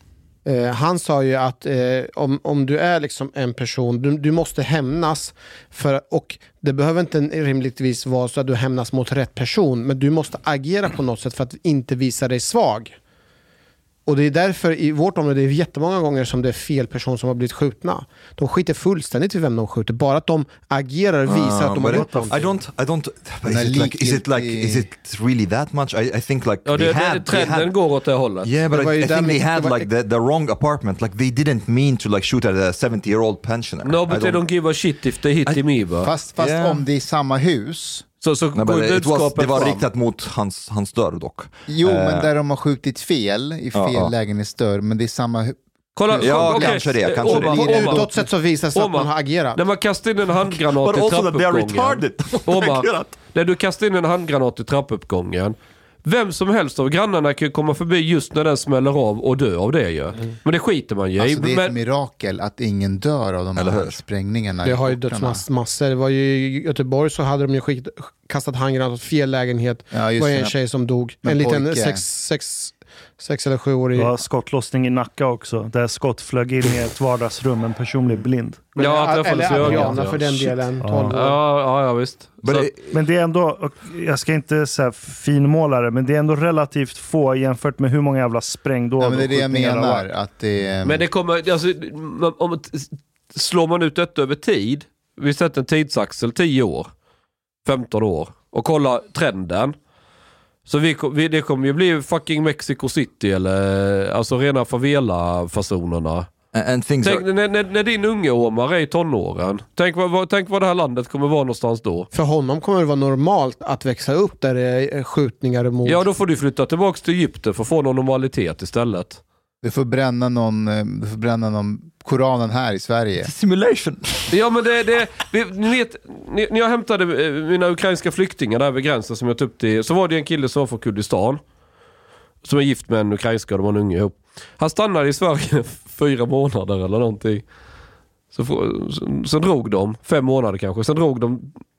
Eh, han sa ju att eh, om, om du är liksom en person, du, du måste hämnas. För, och det behöver inte rimligtvis vara så att du hämnas mot rätt person, men du måste agera på något sätt för att inte visa dig svag. Och det är därför i vårt område, det är jättemånga gånger som det är fel person som har blivit skjutna. De skiter fullständigt i vem de skjuter, bara att de agerar visar att de har but gjort någonting. I don't, I don't. Is it like, is it like, is it really that much? I, I think like Ja, det, they det, had, they trenden had, går åt det hållet. Yeah, but Det I, I think they had like the, the wrong apartment. Like they didn't mean to like shoot at a 70 year old pensioner. No, I but they don't give a shit if they hit him either. Fast, fast Yeah. om det är samma hus, Så, så but it was, det var fram. riktat mot hans, hans dörr dock. jo Eh, men där de har skjutit fel, i fel Ja, lägenhetsdörr, men det är samma. Kolla, Ja, okej. kanske det, kanske Omar, det. På Omar. utåt sett så visar det sig att man har agerat. När man kastar in en handgranat i trappuppgången. Omar, när du kastar in en handgranat i trappuppgången. Vem som helst av grannarna kan ju komma förbi just när den smäller av och dö av det ju. Men det skiter man ju i. Alltså det är ett Men, mirakel att ingen dör av de Eller här hur? sprängningarna. Det har ju portarna. dött mass, massor. Det var ju I Göteborg så hade de ju skickat, kastat handgranat åt fel lägenhet. Ja, det just var ju en det. tjej som dog. Men en liten pojke. sex, sex, sex eller Det sjuårig. var skottlossning i Nacka också, där skott flög in i ett vardagsrum, en person blev blind. ja, han träffades i eller. Adriana Ja. för den delen. 12 år. Ja, ja, ja visst. But Så, Men det är ändå, jag ska inte säga finmåla det, men det är ändå relativt få jämfört med hur många jävla sprängdåd Ja, men det är det jag det har menar. Att det är, men det kommer, alltså, om, slår man ut detta över tid, vi sätter en tidsaxel 10 år, 15 år och kollar trenden. Så vi, vi, det kommer ju bli fucking Mexico City eller alltså rena favela-fasonerna. Tänk are, när, när, när din unge Omar är i tonåren. Tänk vad, vad, tänk vad det här landet kommer vara någonstans då. För honom kommer det vara normalt att växa upp där det är skjutningar och mord. Ja då får du flytta tillbaka till Egypten för att få någon normalitet istället. Du får bränna någon, eh, du får bränna någon Koranen här i Sverige. simulation. Ja men det, det vi, ni vet, när jag hämtade eh, mina ukrainska flyktingar där vid gränsen som jag tog upp till, så var det en kille som var från Kurdistan. Som är gift med en ukrainska och de var en unge ihop. Han stannade i Sverige fyra månader eller någonting. Så, sen drog de, fem månader kanske, sen drog de